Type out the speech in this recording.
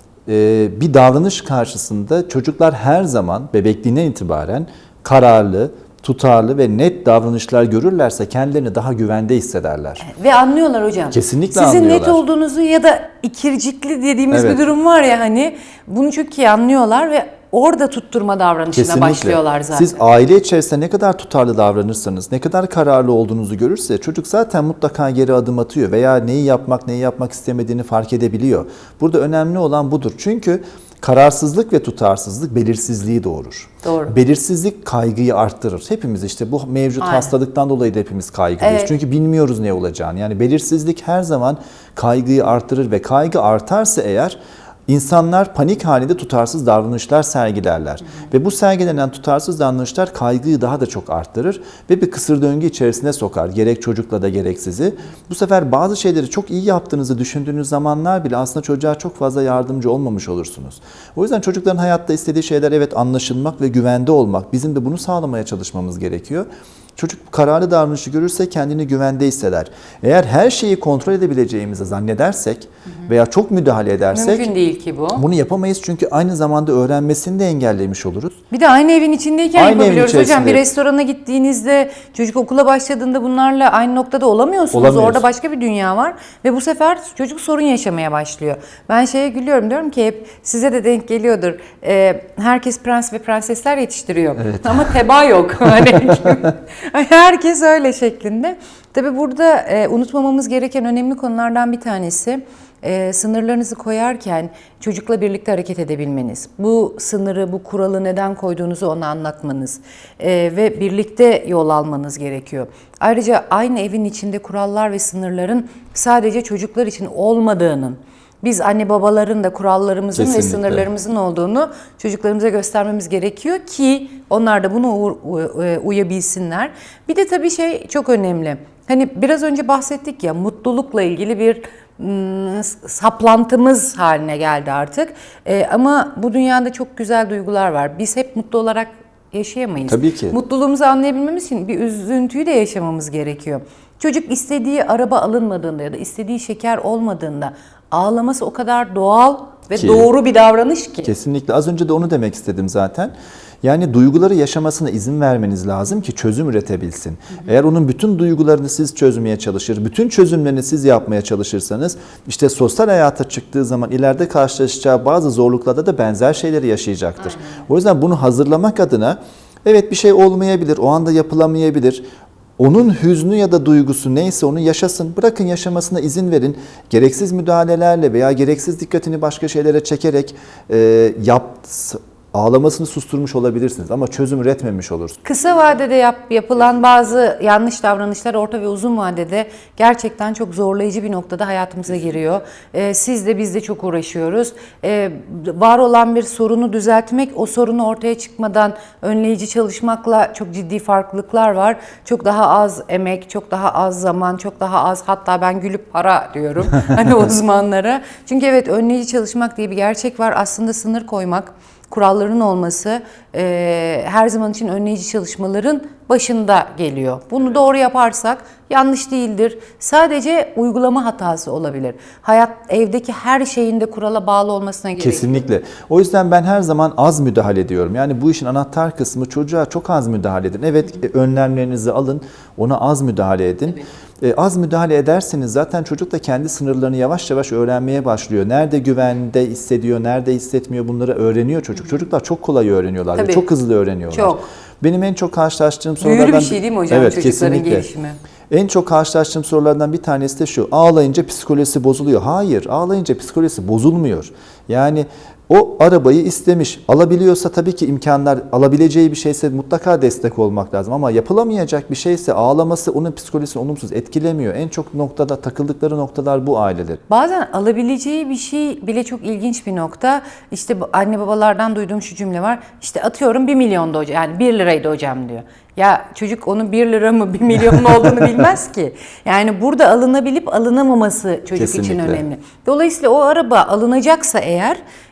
e, bir davranış karşısında çocuklar her zaman bebekliğinden itibaren kararlı, tutarlı ve net davranışlar görürlerse kendilerini daha güvende hissederler. Ve anlıyorlar hocam. Kesinlikle Sizin net anlıyorlar. olduğunuzu ya da ikircikli dediğimiz Evet. bir durum var ya hani bunu çok iyi anlıyorlar ve orada tutturma davranışına Kesinlikle. başlıyorlar zaten. Siz aile içerisinde ne kadar tutarlı davranırsanız, ne kadar kararlı olduğunuzu görürse çocuk zaten mutlaka geri adım atıyor veya neyi yapmak, neyi yapmak istemediğini fark edebiliyor. Burada önemli olan budur. Çünkü kararsızlık ve tutarsızlık belirsizliği doğurur. Doğru. Belirsizlik kaygıyı arttırır. Hepimiz işte bu mevcut Aynen. hastalıktan dolayı da hepimiz kaygılıyız. Evet. Çünkü bilmiyoruz ne olacağını. Yani belirsizlik her zaman kaygıyı arttırır ve kaygı artarsa eğer İnsanlar panik halinde tutarsız davranışlar sergilerler. Ve bu sergilenen tutarsız davranışlar kaygıyı daha da çok arttırır ve bir kısır döngü içerisine sokar. Gerek çocukla da gerek sizi. Bu sefer bazı şeyleri çok iyi yaptığınızı düşündüğünüz zamanlar bile aslında çocuğa çok fazla yardımcı olmamış olursunuz. O yüzden çocukların hayatta istediği şeyler evet anlaşılmak ve güvende olmak. Bizim de bunu sağlamaya çalışmamız gerekiyor. Çocuk kararlı davranışı görürse kendini güvende hisseder. Eğer her şeyi kontrol edebileceğimizi zannedersek veya çok müdahale edersek Mümkün değil ki bu. bunu yapamayız çünkü aynı zamanda öğrenmesini de engellemiş oluruz. Bir de aynı evin içindeyken Aynı evin yapabiliyoruz hocam. içerisinde. Bir restorana gittiğinizde çocuk okula başladığında bunlarla aynı noktada olamıyorsunuz. Olamıyoruz. Orada başka bir dünya var ve bu sefer çocuk sorun yaşamaya başlıyor. Ben şeye gülüyorum diyorum ki hep size de denk geliyordur. Ee, herkes prens ve prensesler yetiştiriyor. Ama teba yok. Hani herkes öyle şeklinde. Tabii burada e, unutmamamız gereken önemli konulardan bir tanesi e, sınırlarınızı koyarken çocukla birlikte hareket edebilmeniz. Bu sınırı, bu kuralı neden koyduğunuzu ona anlatmanız e, ve birlikte yol almanız gerekiyor. Ayrıca aynı evin içinde kurallar ve sınırların sadece çocuklar için olmadığının, biz anne babaların da kurallarımızın ve Kesinlikle. sınırlarımızın olduğunu çocuklarımıza göstermemiz gerekiyor ki onlar da bunu e, uyabilsinler. Bir de tabii şey çok önemli. Hani biraz önce bahsettik ya mutlulukla ilgili bir saplantımız haline geldi artık. E, ama bu dünyada çok güzel duygular var. Biz hep mutlu olarak yaşayamayız. Tabii ki. Mutluluğumuzu anlayabilmemiz için bir üzüntüyü de yaşamamız gerekiyor. Çocuk istediği araba alınmadığında ya da istediği şeker olmadığında ağlaması o kadar doğal ve Ki- doğru bir davranış ki. Kesinlikle az önce de onu demek istedim zaten. Yani duyguları yaşamasına izin vermeniz lazım ki çözüm üretebilsin. Eğer onun bütün duygularını siz çözmeye çalışır, bütün çözümlerini siz yapmaya çalışırsanız işte sosyal hayata çıktığı zaman ileride karşılaşacağı bazı zorluklarda da benzer şeyleri yaşayacaktır. O yüzden bunu hazırlamak adına evet bir şey olmayabilir, o anda yapılamayabilir. Onun hüznü ya da duygusu neyse onu yaşasın. Bırakın yaşamasına izin verin. Gereksiz müdahalelerle veya gereksiz dikkatini başka şeylere çekerek e, yap, ağlamasını susturmuş olabilirsiniz ama çözüm üretmemiş olursunuz. Kısa vadede yap, yapılan bazı yanlış davranışlar orta ve uzun vadede gerçekten çok zorlayıcı bir noktada hayatımıza giriyor. Ee, siz de biz de çok uğraşıyoruz. Ee, var olan bir sorunu düzeltmek, o sorunu ortaya çıkmadan önleyici çalışmakla çok ciddi farklılıklar var. Çok daha az emek, çok daha az zaman, çok daha az hatta ben gülüp para diyorum hani uzmanlara. Çünkü evet önleyici çalışmak diye bir gerçek var. Aslında sınır koymak, kuralların olması e, her zaman için önleyici çalışmaların başında geliyor. Bunu doğru yaparsak yanlış değildir. Sadece uygulama hatası olabilir. Hayat evdeki her şeyin de kurala bağlı olmasına gerek. Kesinlikle. O yüzden ben her zaman az müdahale ediyorum. Yani bu işin anahtar kısmı çocuğa çok az müdahale edin. Evet e, önlemlerinizi alın, ona az müdahale edin. E, az müdahale ederseniz zaten çocuk da kendi sınırlarını yavaş yavaş öğrenmeye başlıyor. Nerede güvende hissediyor, nerede hissetmiyor bunları öğreniyor çocuk. Çocuklar çok kolay öğreniyorlar ve Tabii. çok hızlı öğreniyorlar. Çok. Benim en çok karşılaştığım Büyülü sorulardan... bir şey değil mi hocam evet, çocukların kesinlikle. gelişimi? En çok karşılaştığım sorulardan bir tanesi de şu. Ağlayınca psikolojisi bozuluyor. Hayır, ağlayınca psikolojisi bozulmuyor. Yani o arabayı istemiş. Alabiliyorsa tabii ki imkanlar, alabileceği bir şeyse mutlaka destek olmak lazım. Ama yapılamayacak bir şeyse ağlaması onun psikolojisini olumsuz etkilemiyor. En çok noktada takıldıkları noktalar bu aileler. Bazen alabileceği bir şey bile çok ilginç bir nokta. İşte anne babalardan duyduğum şu cümle var. İşte atıyorum 1 milyonda hocam yani 1 liraydı hocam diyor. Ya çocuk onun 1 lira mı 1 milyon mu olduğunu bilmez ki. Yani burada alınabilip alınamaması çocuk için Kesinlikle. önemli. Dolayısıyla o araba alınacaksa eğer